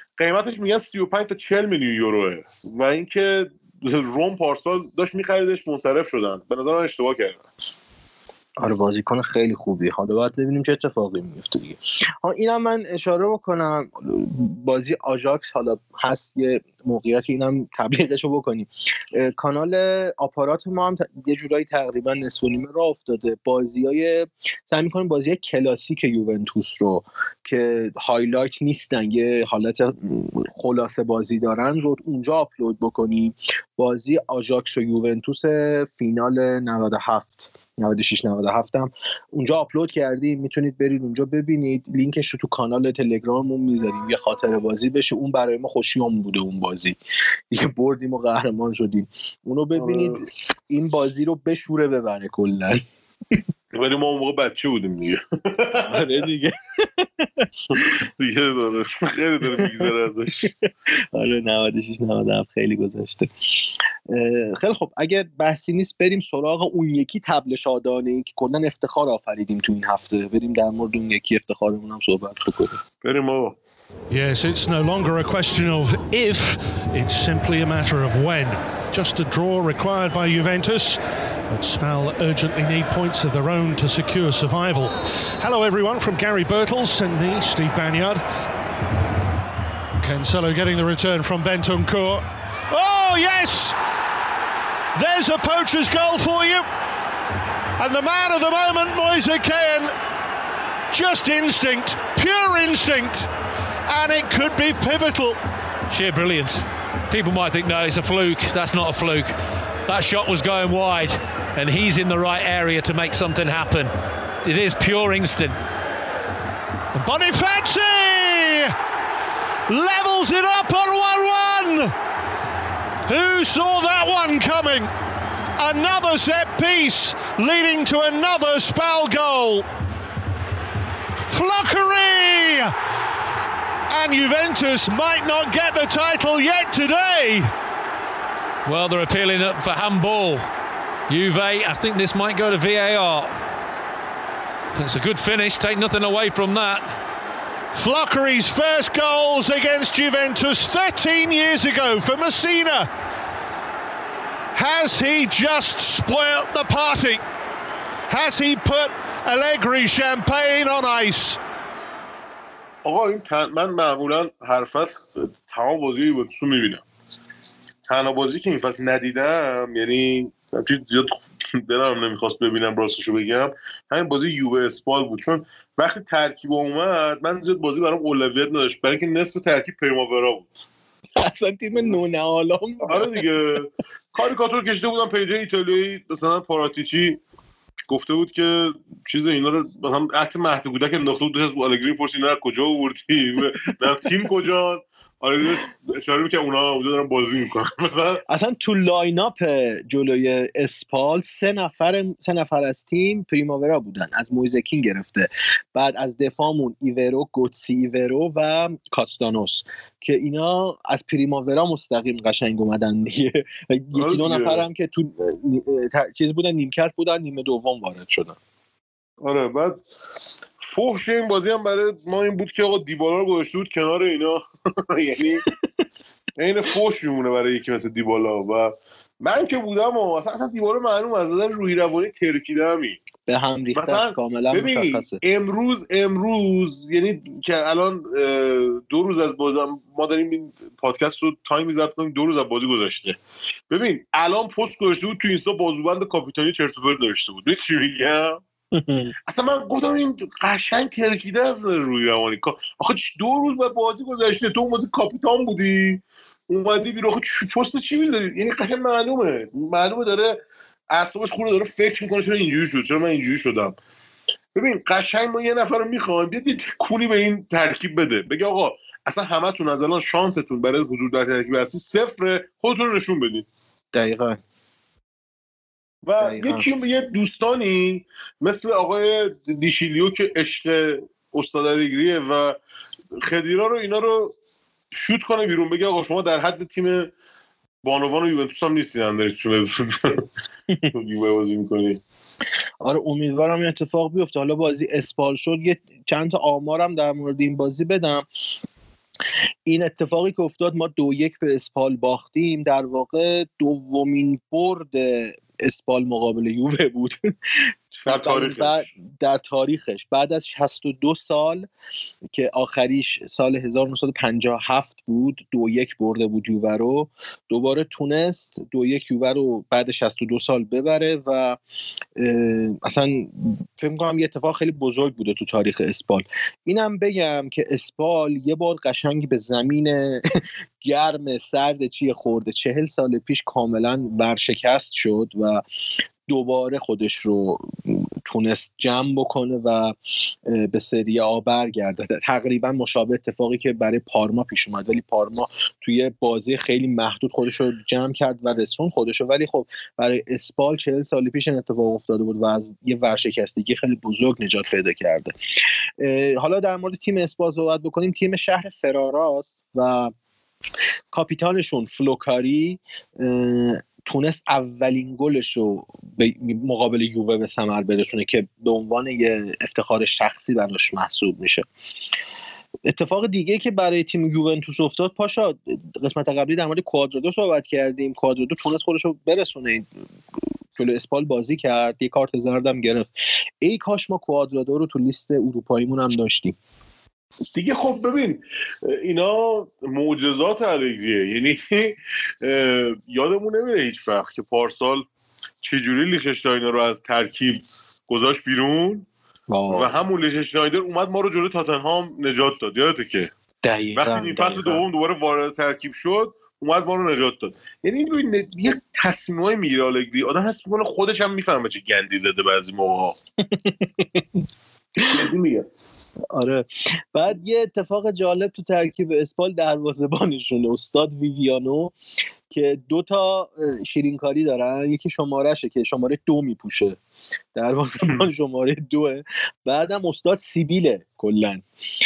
قیمتش میگن 35 تا 40 میلیون یوروه. و اینکه روم پارسال داشت میخریدش منصرف شدن. به نظر من اشتباه کردن. آره بازیکن خیلی خوبی. حالا باید ببینیم چه اتفاقی میفته دیگه. ها اینم من اشاره بکنم. بازی آژاکس حالا هست یه موقعیتی اینم تبلیغش رو بکنیم کانال آپارات ما هم یه جورایی تقریبا نصف نیمه را افتاده. بازی های سعی می‌کنیم بازی کلاسیک یوونتوس رو که هایلایت نیستن یه حالت خلاصه بازی دارن رو اونجا آپلود بکنیم. بازی آژاکس و یوونتوس فینال 97 96 97 هم اونجا آپلود کردیم. می‌تونید برید اونجا ببینید. لینکش رو تو کانال تلگراممون می‌ذاریم. یه خاطر بازی بشه. اون برای ما خوشیام بوده اون بازی دیگه بردیم و قهرمان شدیم. اونو ببینید این بازی رو بشوره ببره کلا. ولی ما اون موقع بچه بودیم دیگه. آره دیگه. دیگه داره. خیلی داره میگذره ازش. آره 96 97 خیلی گذشته. خیلی خب اگر بحثی نیست بریم سراغ اون یکی تبل شادانه ای که کلا افتخار آفریدیم تو این هفته. بریم در مورد اون یکی افتخارمون هم صحبت بکنیم. بریم آقا Yes, it's no longer a question of if, it's simply a matter of when. Just a draw required by Juventus, but Spal urgently need points of their own to secure survival. Hello, everyone, from Gary Birtles and me, Steve Banyard. Cancelo getting the return from Bentancur. Oh, yes! There's a poacher's goal for you. And the man of the moment, Moise Kean, just instinct, pure instinct and it could be pivotal. Sheer brilliance. People might think, no, it's a fluke. That's not a fluke. That shot was going wide, and he's in the right area to make something happen. It is pure instinct. Bonifaci levels it up on 1 1. Who saw that one coming? Another set piece leading to another spell goal. Flockery! And Juventus might not get the title yet today. Well, they're appealing up for handball. Juve, I think this might go to VAR. It's a good finish, take nothing away from that. Flockery's first goals against Juventus 13 years ago for Messina. Has he just spoilt the party? Has he put Allegri champagne on ice? آقا این تن... من معمولا هر فصل تمام بازی یوونتوس می‌بینم. تنها بازی که این فصل ندیدم یعنی چیز زیاد دلم نمی‌خواست ببینم راستشو بگم. همین بازی یووه اسپال بود. چون وقتی ترکیب اومد من زیاد بازی برام اولویت نداشت. برای اینکه نصف ترکیب پریماورا بود. اصلا تیم نونه آلام آره دیگه. کاریکاتور کشیده بودن پیجه ایتالیایی مثلا پاراتیچی. گفته بود که چیز اینا رو مثلا عکس مهد کودک انداخته بود از آلگری پرسید اینا کجا آوردی؟ نه تیم کجا آره اشاره می‌کنه اونا اونجا دارن بازی می‌کنن. مثلا اصلا تو لاین اپ جلوی اسپال سه نفر سه نفر از تیم پریماورا بودن. از مویزکین گرفته. بعد از دفاعمون ایورو گوتسی ایورو و کاستانوس که اینا از پریماورا مستقیم قشنگ اومدن دیگه. یکی دو دیگه. نفر هم که تو چیز بودن نیمکت بودن نیمه دوم وارد شدن. آره بعد فحش این بازی هم برای ما این بود که آقا دیبالا رو گذاشته بود کنار اینا. یعنی عین فحش میمونه برای یکی مثل دیبالا. و من که بودم و اصلا اصلا دیبالا معلوم از نظر روحی روانی ترکیده همی به هم است کاملا مشخصه. امروز امروز یعنی که الان دو روز از بازم ما داریم این پادکست رو تایمی ضبط کنیم دو روز از بازی گذشته. ببین الان پست گذاشته بود تو اینستا بازوبند کاپیتانی چرت و پرت نوشته بود. چی میگم؟ اصلا من گفتم این قشنگ ترکیده از روی روانی. آخه دو روز بعد بازی گذشته تو اون کاپیتان بودی. اومدی بیرون. آخه پست چی می‌ذاری؟ یعنی قشنگ معلومه. معلومه داره اعصابش خورده داره فکر می‌کنه چرا اینجوری شد چرا من اینجوری شدم. ببین قشنگ ما یه نفر رو می‌خوایم بیاد کونی به این ترکیب بده. بگه آقا اصلا همتون از الان شانستون برای حضور در ترکیب هستی صفر خودتون نشون بدین دقیقا. و. یکی یه دوستانی مثل آقای دیشیلیو که عشق استاد علیگریه و خدیرا رو اینا رو شوت کنه بیرون بگه آقا شما در حد تیم بانوان و یوونتوس هم نیستین هم دارید یووه بازی می‌کنی. آره امیدوارم این اتفاق بیفته. حالا بازی اسپال شد یه چند تا آمارم در مورد این بازی بدم. این اتفاقی که افتاد ما دو یک به اسپال باختیم. در واقع دومین برد اسپال مقابل یووه بود. در تاریخش. بعد در تاریخش. بعد از 62 سال که آخریش سال 1957 بود دو یک برده بود یووه رو دوباره تونست دو یک یووه رو بعد 62 سال ببره و اصلا فکر کنم یه اتفاق خیلی بزرگ بوده تو تاریخ اسپال. اینم بگم که اسپال یه بار قشنگ به زمین گرم سرد چیه خورده. چهل سال پیش کاملا ورشکست شد و دوباره خودش رو تونست جمع بکنه و به سری آ برگرده تقریبا مشابه اتفاقی که برای پارما پیش اومد. ولی پارما توی بازی خیلی محدود خودش رو جمع کرد و رسون خودش رو. ولی خب برای اسپال چهل سال پیش این اتفاق افتاده بود و از یه ورشکستگی خیلی بزرگ نجات پیدا کرده. حالا در مورد تیم اسپال صحبت بکنیم. تیم شهر فراراست و کاپیتانشون فلوکاری تونست اولین گلش رو به مقابل یووه به ثمر برسونه که به عنوان یه افتخار شخصی براش محسوب میشه. اتفاق دیگه که برای تیم یوونتوس افتاد پاشا قسمت قبلی در مورد کوادرادو صحبت کردیم. کوادرادو تونست خودش رو برسونه. جلو اسپال بازی کرد یه کارت زردم گرفت. ای کاش ما کوادرادو رو تو لیست اروپاییمون هم داشتیم. دیگه خب ببین اینا معجزات الگریه یعنی یادمون نمیره هیچ وقت که پارسال چجوری لیششتاینر رو از ترکیب گذاشت بیرون و همون لیششتاینر اومد ما رو جلو تاتنهام نجات داد. یادته که دقیقاً وقتی این فصل دقیقاً. دوم دوباره وارد ترکیب شد اومد ما رو نجات داد. یعنی این ببین یه تصمیمای می‌گیره آلگری. آدم حس می‌کنه خودش هم می‌فهمه چه گندی زده بعضی موقع میگه. آره. بعد یه اتفاق جالب تو ترکیب اسپال دروازه‌بانشون استاد ویویانو که دو تا شیرینکاری دارن. یکی شمارهشه که شماره دو میپوشه. دروازه‌بان شماره دوه بعدم استاد سیبیله کلا.